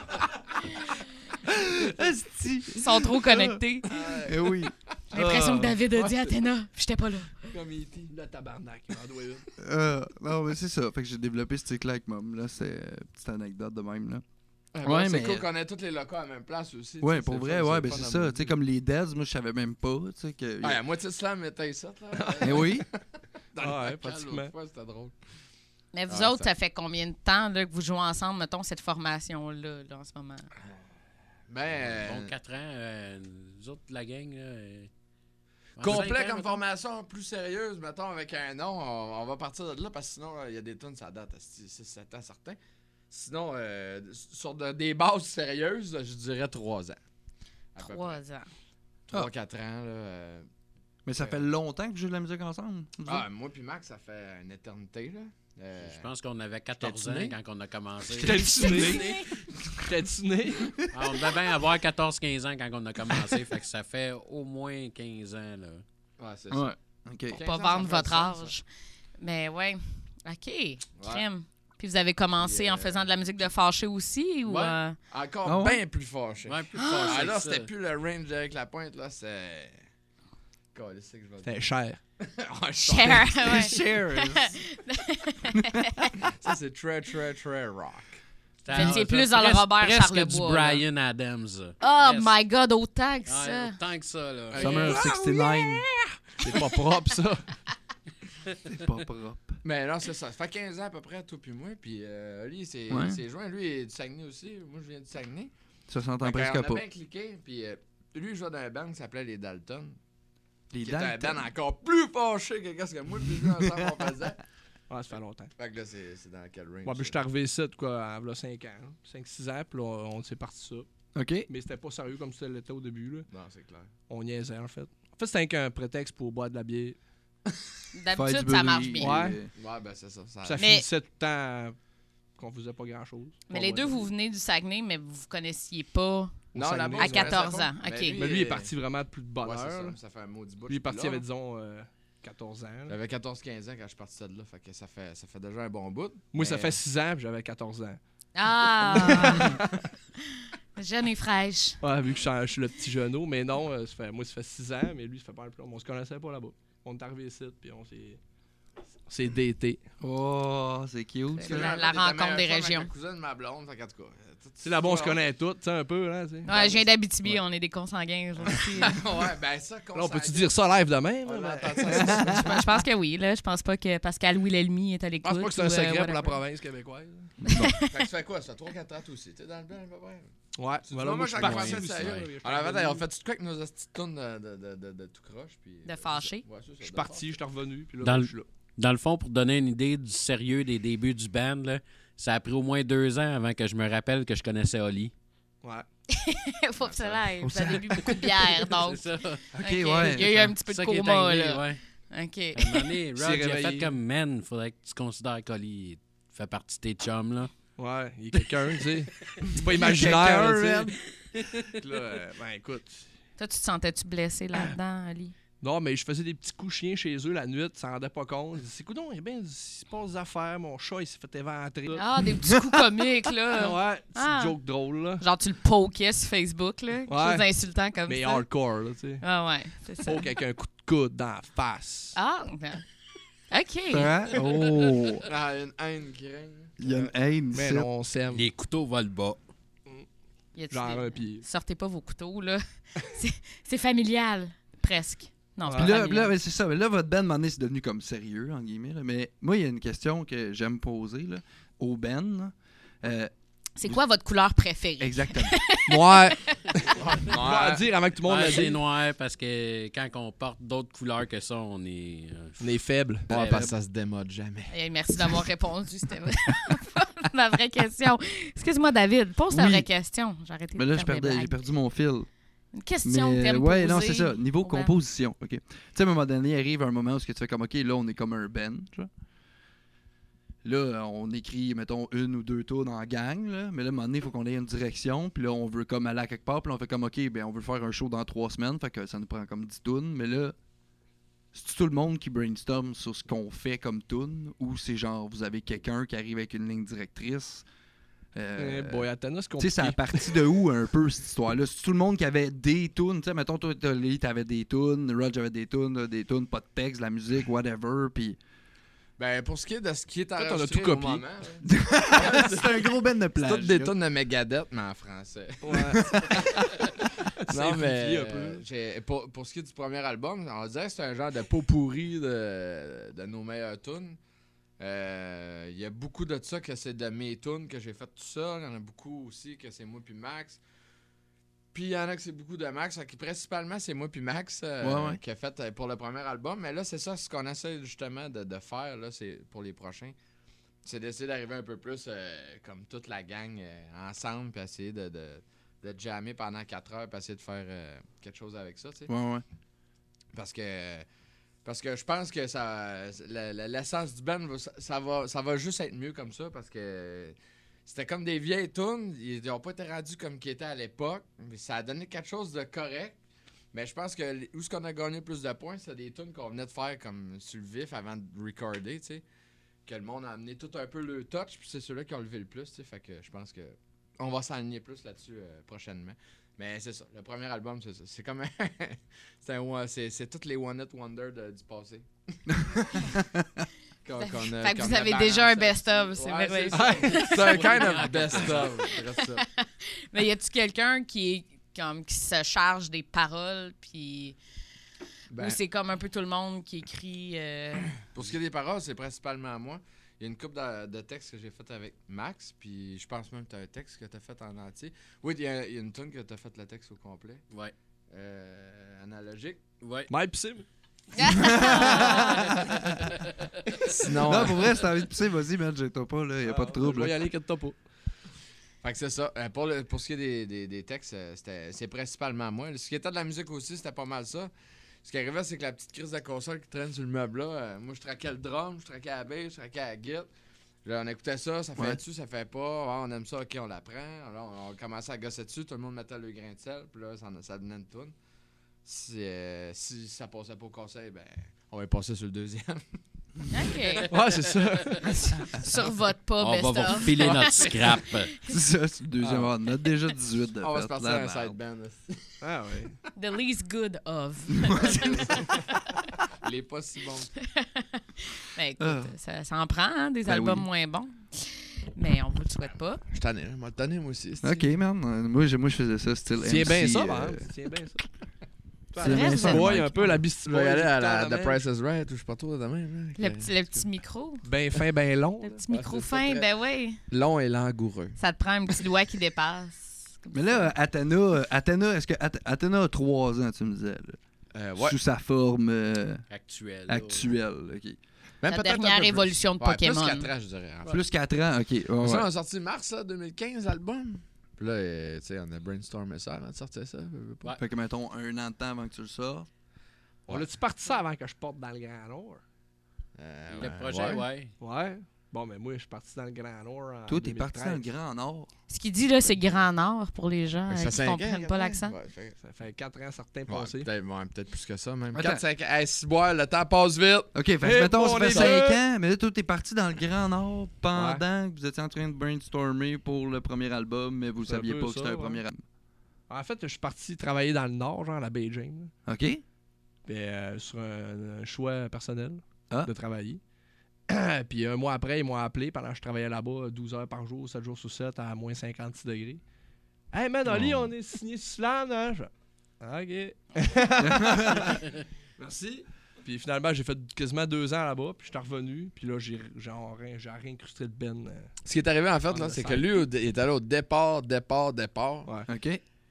euh, Esti. Ils sont trop connectés. Eh oui. J'ai l'impression Ah. que David a dit Athéna, puis j'étais pas là. Comme E E.T. Le tabarnak, il m'en doit une. Euh, non, mais c'est ça. Fait que j'ai développé ce tic-là avec Mom. Là, c'est euh, petite anecdote de même. Là. Ouais, Ouais, mais- C'est cool qu'on ait tous les locaux à la même place aussi. tu Ouais, sais, pour c'est vrai, fun, ouais, le ben fun c'est à ça. mourir. Tu sais, comme les Deads, moi, je savais même pas. Tu sais, que. Ouais, à moitié de slam, mais t'as ça, là. Eh oui. Dans Ah ouais, le local, pratiquement. l'autre fois, C'était drôle. Mais vous Ah, autres, ça- ça... fait combien de temps là, que vous jouez ensemble, mettons, cette formation-là, là, en ce moment? Mais. Bon, 4 ans, euh, nous autres, la gang. là, euh, Complet cinq ans, comme mettons. formation, plus sérieuse, mettons, avec un nom, on, on va partir de là, parce que sinon, là, il y a des tonnes, ça date, 6-7 ans certain. Sinon, euh, sur de- des bases sérieuses, je dirais 3 ans. Trois ans. Ah. 3-4 ans, là. euh. Mais ça fait longtemps que je joue de la musique ensemble. vous Ah, autres? moi puis Max, ça fait une éternité, là. Euh, Je pense qu'on avait 14 ans J'étais quand on a commencé. J'étais dessiné. J'étais dessiné. Ah, on devait bien avoir 14-15 ans quand on a commencé. fait que ça fait au moins 15 ans. Là. Ouais, c'est Ouais. OK. Quinze Pour ans, pas ça vendre fait votre ça, âge. Mais ouais. OK. Crème. Puis vous avez commencé Puis, en euh, faisant de la musique de fâché aussi? Ou, Ouais. euh, ça. Encore Ah ouais? bien plus fâché. Ouais, plus Ah, fâché là, que c'était ça. plus le range avec la pointe, là, c'est. Calé, c'est que je vais dire. C'était cher. Ouais, je sens- Cher, ouais. Ça, c'est très, très, très rock. C'était- Vous étiez c'était plus dans le presque- Robert presque Charlebois, du là. Brian Adams. Oh Presque. my God, autant que ça. Ouais, Tant que ça, là. Summer of 69. C'est pas propre, ça. C'est pas propre. Mais non, c'est ça. Ça fait 15 ans à peu près, toi puis moi. Puis euh, lui, il s'est Ouais. il s'est joint. Lui, il est du Saguenay aussi. Moi, je viens du Saguenay. Ça s'entend Fait qu'on presque a pas. bien cliqué. Puis euh, lui, il jouait dans un band qui s'appelait Les Dalton. Les Qui était un Ben Dalton. band encore plus fâché que ce que moi puis lui, ensemble, on faisait. Ouais, ça fait longtemps. Fait que là, c'est c'est dans quel range? Moi, ben, je ça? suis arrivé ici, de quoi, en 5 ans. 5-6 ans, puis là, on on s'est parti ça. euh, OK. Mais c'était pas sérieux comme c'était l'était au début, là. Non, c'est clair. On niaisait, en fait. En fait, c'était un prétexte pour boire de la bière. Faire D'habitude, du ça marche bruit, bien. Ouais. euh, Ouais, ben c'est ça. ça- Ça Mais- finissait tout le temps qu'on faisait pas grand-chose. Mais Bon, les ouais, deux, ça- vous venez du Saguenay, mais vous vous connaissiez pas. Non, Saguenay, là-bas, À on se connaissait 14 pas. ans, Mais ok. Mais lui, il est euh, parti vraiment de plus de bonne Ouais, c'est heure. ça, là. ça fait un maudit bout. Lui, il est parti, Là, avait, disons, euh, 14 ans. là. J'avais 14-15 ans quand je suis parti de là, fait que ça fait, ça fait déjà un bon bout. Moi, mais- ça fait 6 ans, puis j'avais 14 ans. Ah! Jeune et fraîche. Ouais, vu que je suis- je suis le petit genou, mais non, euh, ça fait, moi, ça fait 6 ans, mais lui, ça fait pas le plus long. On se connaissait pas là-bas. On est arrivé ici, puis on s'est. On s'est daté. Oh, c'est cute. C'est Parce que ça. la- j'avais la des meilleures rencontre des chums avec régions. La cousine de ma blonde, fait qu'en tout cas. Tu sais, là-bas, on se connaît toutes, tu sais, un peu, là, tu sais. Ouais, je viens d'Abitibi, on est des consanguins. genre, aussi. ouais, ben ça, qu'on Là, on peut-tu s'en- dire ça live demain? On là, ben? l'entend ça. je, pense- je pense que oui. Là. Je pense pas que Pascal Willelmy est à Je pense l'écoute. pas que c'est ou, un euh, secret pour la whatever. province québécoise. Fait que ça fait quoi, ça? 3-4 ans, toi aussi. T'es dans le bain, à peu près. Ouais, Tu voilà, vois, moi, je suis j'ai parti commencé aussi. à sérieux, Ouais. là, On avait d'ailleurs fait tout quoi avec nos petites tonnes de, de, de, de, de tout croche. Puis, De fâché. Ouais, ça, ça, Je suis de parti, je suis revenu, puis là, Dans ben, le- je suis là. Dans le fond, pour donner une idée du sérieux des débuts du band, là, ça a pris au moins deux ans avant que je me rappelle que je connaissais Oli. Ouais. Faut que ça l'aille. Vous avez bu beaucoup de bière, donc. C'est ça. OK, Ah, Ok, ouais. Il y a eu un petit peu de ça qui est coma, arrivé, là. ouais. OK. À un moment donné, s'est Rod, il a fait réveillé. comme Man, faudrait que tu considères qu'Oli fait partie de tes chums. Là. Ouais, il y a quelqu'un, tu sais. C'est pas imaginaire, là, tu sais. Puis là, euh, ben écoute. Toi, tu te sentais-tu blessé là-dedans, Ali? Non, mais je faisais des petits coups chiens chez eux la nuit, tu s'en rendais pas compte. Je dis, écoute, non, il y a bien, Eh ben, il se passe des affaires, mon chat, il s'est fait éventrer. Ah, des petits coups comiques, là. ouais, petite Ah. joke drôle, là. Genre, tu le pokais sur Facebook, là. Quelque Ouais. chose d'insultant comme Mais ça. hardcore, là, tu sais. Ah, ouais, c'est ça. Faut avec un coup de coude dans la face. Ah, ben. OK. Hein? Oh, Ah, une haine qui règne. il y a une haine. Mais ici. non, on s'aime. Les couteaux volent bas. Y a-tu Genre, des- euh, puis. Sortez pas vos couteaux, là. C'est- C'est familial, presque. Non, c'est Puis pas là, familial. là, mais c'est ça. Mais là, votre band, à un moment donné, c'est devenu comme sérieux, en guillemets. là. Mais moi, il y a une question que j'aime poser là, au band. là. Ben, Euh, C'est quoi votre couleur préférée? Exactement. Noir. On va le dire avant que tout le monde Ouais, le Ah, c'est dise. noir parce que quand on porte d'autres couleurs que ça, on est. euh, On est faible. Ouais, parce que ça se démode jamais. Eh, merci d'avoir répondu. C'était vraiment pas ma vraie question. Excuse-moi, David. Pose ta Oui. vraie question. J'ai arrêté Mais de là, je faire des perdais, j'ai blagues. perdu mon fil. Une Mais question que euh, t'aimes ouais, non, poser. c'est ça. Niveau au band. composition, ok. Tu sais, à un moment donné, arrive un moment où ce que tu fais comme, ok, là, on est comme un band. genre. Là, on écrit, mettons, une ou deux tours dans la gang, là. mais là, à un moment donné, il faut qu'on ait une direction, puis là, on veut comme aller à quelque part, puis là, on fait comme, ok, ben, on veut faire un show dans trois semaines, fait que ça nous prend comme 10 tunes, mais là, c'est tout le monde qui brainstorm sur ce qu'on fait comme tune, ou c'est genre, vous avez quelqu'un qui arrive avec une ligne directrice. Eh Euh, boy, tu Athena, c'est sais, compliqué. c'est à partir de où un peu cette histoire-là? C'est tout le monde qui avait des tunes, tu sais, mettons, toi, t'as- Lee, t'avais des tunes, Roger avait des tunes, là, des tunes, pas de texte, la musique, whatever, puis Ben, pour ce qui est de ce qui est on a enregistré tout au copié. moment, là, c'est un gros ben de c'est plage. toutes des tonnes de Megadeth, mais en français. non, mais Simplifié un peu. euh, j'ai- pour, pour ce qui est du premier album, on dirait que c'est un genre de pot pourri de, de nos meilleures tunes. Euh, Il y a beaucoup de ça que c'est de mes tunes que j'ai fait tout seul. Il y en a beaucoup aussi que c'est moi puis Max. Puis il y en a que c'est beaucoup de Max. Fait que principalement, c'est moi puis Max euh, Ouais, ouais. qui a fait euh, pour le premier album. Mais là, c'est ça, ce qu'on essaie justement de, de faire là, c'est pour les prochains. C'est d'essayer d'arriver un peu plus euh, comme toute la gang euh, ensemble, puis essayer de, de, de jammer pendant 4 heures, puis essayer de faire euh, quelque chose avec ça, tu sais. Ouais, ouais. Parce que parce que je pense que ça la- la- l'essence du band va- ça, ça va ça va juste être mieux comme ça parce que c'était comme des vieilles tunes, ils n'ont pas été rendus comme qu'ils étaient à l'époque, mais ça a donné quelque chose de correct. Mais je pense que les- où ce qu'on a gagné plus de points, c'est des tunes qu'on venait de faire comme sur le vif avant de recorder, tu sais. Que le monde a amené tout un peu le touch, puis c'est ceux-là qui ont levé le plus, tu sais. Fait que je pense que on va s'aligner plus là-dessus euh, prochainement. Mais c'est ça, le premier album, c'est ça. C'est comme un- c'est un one- c'est c'est toutes les One Hit Wonder de- du passé. Qu'on- Fait- qu'on a- fait que qu'on vous a avez déjà un balancé best-of, là-dessus. c'est Ouais, merveilleux. ça. C'est un kind of best-of. reste ça. Mais y a-tu quelqu'un qui est comme qui se charge des paroles puis Ben, ou c'est comme un peu tout le monde qui écrit euh, pour ce qui est des paroles, c'est principalement à moi. Il y a une coupe de, de textes que j'ai fait avec Max, puis je pense même que tu as un texte que tu as fait en entier. Oui, il y, a il y a une tune que tu as fait le texte au complet. Ouais. Euh, analogique. Ouais. Mike pis Sim. Sinon, Non, pour vrai, c'est envie de pisser, vas-y, man, j'étais pas, là, Ah, y a pas de trouble. Je vais y là. aller, inquiète-toi pas. Fait que c'est ça. Euh, pour, le- pour ce qui est des, des- des textes, euh, c'était- c'est principalement moi. Ce qui était de la musique aussi, c'était pas mal ça. Ce qui arrivait, c'est que la petite crise de console qui traîne sur le meuble là, euh, moi je traquais le drum, je traquais la bass, je traquais la guitare. Là, on écoutait ça, ça fait Ouais. dessus, ça fait pas. Ah, on aime ça, ok, on l'apprend. Alors, on, on commençait à gosser dessus, tout le monde mettait le grain de sel, puis là, ça, en- ça donnait une toune. Si, euh, si ça passait pas au conseil, ben, on va passer sur le deuxième. OK. Ouais, c'est ça. Sur votre pas on va vous best-of. filer notre scrap. C'est ça, c'est le deuxième Ah. round. On a déjà 18 de on va se fait, partir la un merde. side band. là. Ah ouais. The least good of. Il est pas si bon. Ben, écoute, Ah. ça, ça en prend, hein, des Ben albums oui. moins bons. Mais on vous le souhaite pas. Je t'en hein. ai, moi, t'en ai, moi aussi. Ok, man. euh, Moi, j'ai- moi, je faisais ça, style C'est MC, bien ça, euh, par exemple. C'est bien ça. C'est bien Vraiment? ça, Ouais, Mike. un peu la Tu bistie. vas y aller à la The Price is Right ou je sais pas trop de même. hein? Ben, Le petit, le petit micro. Ben fin, ben long. Le là. petit micro fin, très- ben oui. Long et langoureux. Ça te prend un petit doigt qui dépasse. comme Mais ça. là, Athena, euh, Athena est-ce que Ath- Athena a 3 ans, tu me disais, là, sous sa forme euh, Actuel. là. actuelle. ok. La dernière évolution de Pokémon. Plus 4 ans, je dirais. en fait. Plus 4 ans, ok. ouais, Ça, ouais. on a sorti mars là, 2015, l'album. Puis là, euh, tu sais, on a brainstormé ça avant de sortir ça. veux, veux pas. Fait que mettons un an de temps avant que tu le sors. On a-tu parti ça avant que je parte dans le Grand Nord? Euh, Le ouais, projet, ouais. ouais. Ouais. Bon, mais moi, je suis parti dans le Grand Nord. en Toi, t'es parti dans le 2013. Grand Nord. Ce qu'il dit, là, c'est Grand Nord pour les gens Ben, Fait que euh, qui cinq ne ans, comprennent quatre pas ans. hein? l'accent. Ouais, fait- Ça fait 4 ans certains ouais, passés. peut-être ouais, peut-être plus que ça, même. Attends. 4-5 ans. Hey, si boire, le temps passe vite. Ok, fait que Eh, mettons, bon, ça on fait est 5 deux. ans, mais là, toi, t'es parti dans le Grand Nord pendant que vous étiez en train de brainstormer pour le premier album, mais vous C'est un saviez peu pas que ça, c'était un ouais. premier album. En fait, je suis parti travailler dans le Nord, genre à la Beijing. là. Ok? Puis, euh, sur un, un choix personnel Ah. Hein? de travailler. Puis un mois après, ils m'ont appelé pendant que je travaillais là-bas 12 heures par jour, 7 jours sur 7 à moins 56 degrés. Hey man, Oli, Oh. on est signé sur Slam, hein? Je fais, OK. Merci. Puis finalement, j'ai fait quasiment deux ans là-bas, puis j'étais revenu, puis là, j'ai genre, j'ai réincrusté le Ben. euh, Ce qui est arrivé en fait, On Ah, là, le c'est sent. que lui, au dé- il était allé au départ, départ, départ. Ouais. OK.